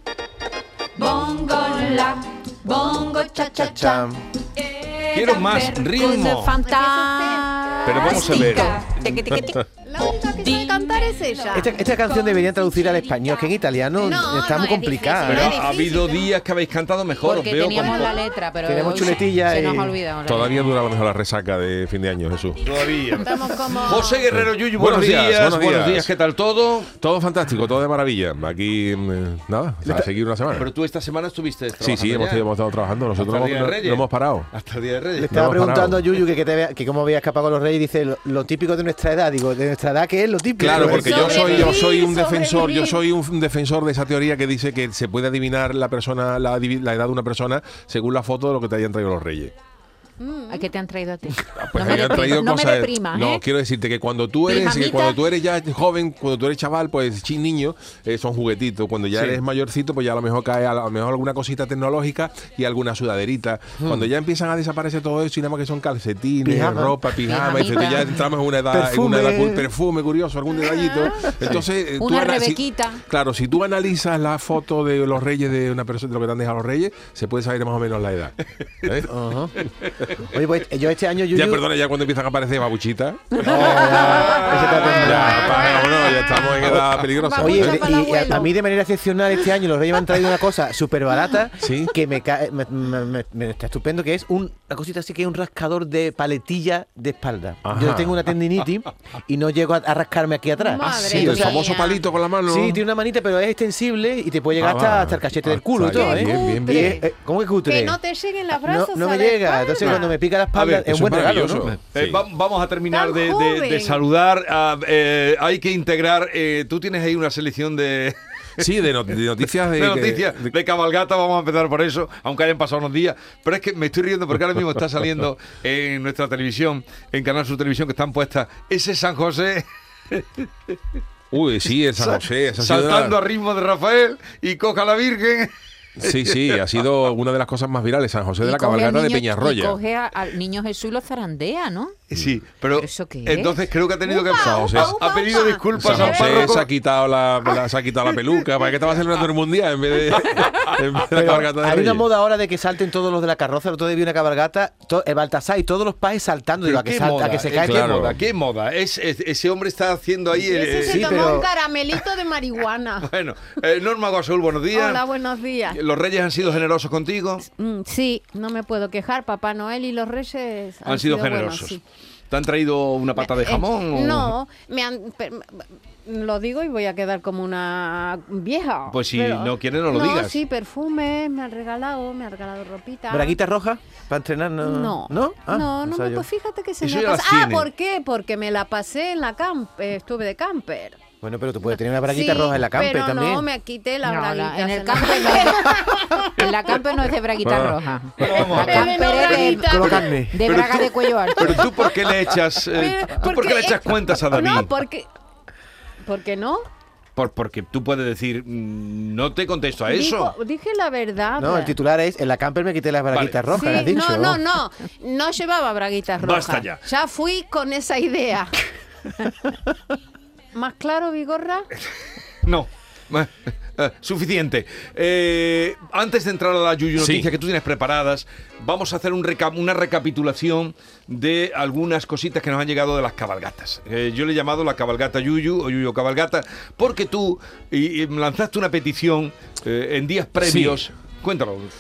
Bongo la, bongo cha cha cha. Era Quiero más per ritmo. Fantástica. Pero vamos a ver. La única que sabe cantar es ella. Esta, esta canción deberían traducirla al español, que en italiano No, está no, muy es complicada. Pero difícil, ¿eh? no ha habido días que habéis cantado mejor. Porque os veo teníamos con- la letra, pero Tenemos hoy chuletilla se y- nos ha olvidado. la Todavía dura a lo mejor la resaca de fin de año, Jesús. Todavía. Estamos como. José Guerrero Yuyu, buenos, Buenos días, días, buenos buenos días. días, ¿qué tal todo? Todo fantástico, todo de maravilla. Aquí, mm, nada, a seguir una semana. Pero tú esta semana estuviste Sí, sí, trabajando hemos, ya. hemos estado trabajando. Nosotros Hasta no, el Día de no- Reyes. no hemos parado. Hasta el Día de ¿eh? Le Reyes. estaba No, preguntando parado. a Yuyu que, que, te vea- que cómo había escapado con los reyes, dice lo, lo típico de nuestra edad. Digo, de nuestra edad, ¿qué es lo típico? Claro, Pues, porque yo soy, yo soy un Sobrevivir, defensor, yo sobrevivir. soy un defensor de esa teoría que dice que se puede adivinar la persona, la, adivi- la edad de una persona según la foto de lo que te hayan traído los reyes. letra. ¿A qué te han traído a ti? Pues no me hayan deprimas, traído no me cosas. deprimas, no, ¿eh? quiero decirte que cuando tú eres, que Pijamita. cuando tú eres ya joven, cuando tú eres chaval, pues chin niño, eh, son juguetitos. Cuando ya eres mayorcito, pues ya a lo mejor cae a lo mejor alguna cosita tecnológica y alguna sudaderita. Cuando ya empiezan a desaparecer todo eso, y nada más que son calcetines, Hmm. Pijama. ropa, pijama, Pijamita. y dices, tú ya entramos en una edad, Perfume. en una edad cul- perfume curioso, algún detallito. Entonces, eh, Ah, Una ana- si- rebequita. claro, si tú analizas la foto de los reyes de una persona, de lo que te han dejado los reyes, se puede saber más o menos la edad. ¿Eh? Ajá. Oye, pues yo este año, Yuyu. Oh, Ya, perdona, ya cuando empiezan a aparecer babuchitas. No, ya, ese está temblando. Ya, para, Ah, bueno, ya estamos en edad peligrosa. Oye, Babucha para el y a, abuelo. a mí de manera excepcional este año los reyes me han traído una cosa súper barata Sí. que me, cae- me- me- me- me está estupendo, que es un- una cosita así que es un rascador de paletilla de espalda. Ajá. Yo tengo una tendinitis y no llego a, a rascarme aquí atrás. Madre sí, el mía. famoso palito con la mano. Sí, tiene una manita, pero es extensible y te puede llegar Ah, hasta, va. hasta el cachete del Hasta culo y ahí, todo, ¿eh? bien, bien, Y Cutre. bien. es- eh, ¿Cómo que cutre? Ah, Que no te lleguen los No, brazos. no a me la llega. espalda. Entonces, cuando me pica la espalda, ver, es un eso buen es regalo, ¿no? maravilloso. Eh, Sí. va- vamos a terminar Tan de, de- joven. de saludar. a- eh, hay que integrar. eh, tú tienes ahí una selección de, Sí, de, no- de noticias de, de noticias que- de, cabalgata. Vamos a empezar por eso, aunque hayan pasado unos días. Pero es que me estoy riendo porque ahora mismo está saliendo en nuestra televisión, en Canal Sur Televisión, que están puestas ese San José Uy, sí, el San José. esa ha sido saltando una- a ritmo de Rafael y coja a la Virgen. Sí, sí, ha sido una de las cosas más virales. San José de Y la coge al cabalgata de niño- Y Peñarroya. coge a- al niño Jesús y lo zarandea, ¿no? Sí, pero ¿Eso qué es? entonces creo que ha tenido que. Upa, ha- upa, ha, upa, pedido upa. disculpas San al José párroco. se ha quitado la, la- se ha quitado la peluca. ¿Para qué estaba celebrando el mundial en vez de, en vez de la Pero cabalgata de hay una Reyes? moda ahora de que salten todos los de la carroza. El otro día vi una cabalgata, to- el Baltasar y todos los pajes saltando. Digo, Pero a que, qué salta, moda, a que se eh, cae. qué claro. moda, qué moda. Es- es- ese hombre está haciendo ahí. Y el- ese se Sí, tomó pero- un caramelito de marihuana. Bueno, eh, Norma Guasul, buenos días. Hola, buenos días. Los reyes han sido generosos contigo, Mm, sí, no me puedo quejar. Papá Noel y los Reyes han, sido, buenos, generosos. sí. ¿Te han traído una pata de Eh, jamón? o- No, me han. per- mm, Lo digo y voy a quedar como una vieja. Pues si pero- no quieres, no lo digas. sí, perfume, me han regalado, me han regalado ropita. ¿Braguita roja? ¿Para entrenar? No. No, ¿No? Ah, no, no, me- sabía yo. pues fíjate que se Eso me ya ha las pasado. Ah, tiene. ¿por qué? Porque me la pasé en la camp, eh, estuve de camper. Bueno, pero tú puedes tener una braguita Sí, roja en la camper pero también. No, me quité la No, la- braguita. en el se camper la- no, en la camper no es de braguita Ah. roja. Pero vamos a La ver. camper es Braguita. de, Con la carne. de braga de cuello alto. Pero tú, ¿por qué le echas, eh, Pero- tú por qué le echas cuentas a David? No, porque. ¿Por qué no? Por- porque tú puedes decir, mm, no te contesto a eso. Dijo- dije la verdad. No, el titular es en la camper me quité las braguitas Vale. rojas, Sí, ¿le has dicho? No, no, no. No llevaba braguitas rojas. Basta ya. Ya fui con esa idea. ¿Más claro, Vigorra? No. Eh, Suficiente. Eh, antes de entrar a la Yuyu Sí. Noticias que tú tienes preparadas, vamos a hacer un reca- una recapitulación de algunas cositas que nos han llegado de las cabalgatas. Eh, yo le he llamado la cabalgata Yuyu o Yuyu cabalgata porque tú y- y lanzaste una petición eh, en días previos. Cuéntalo.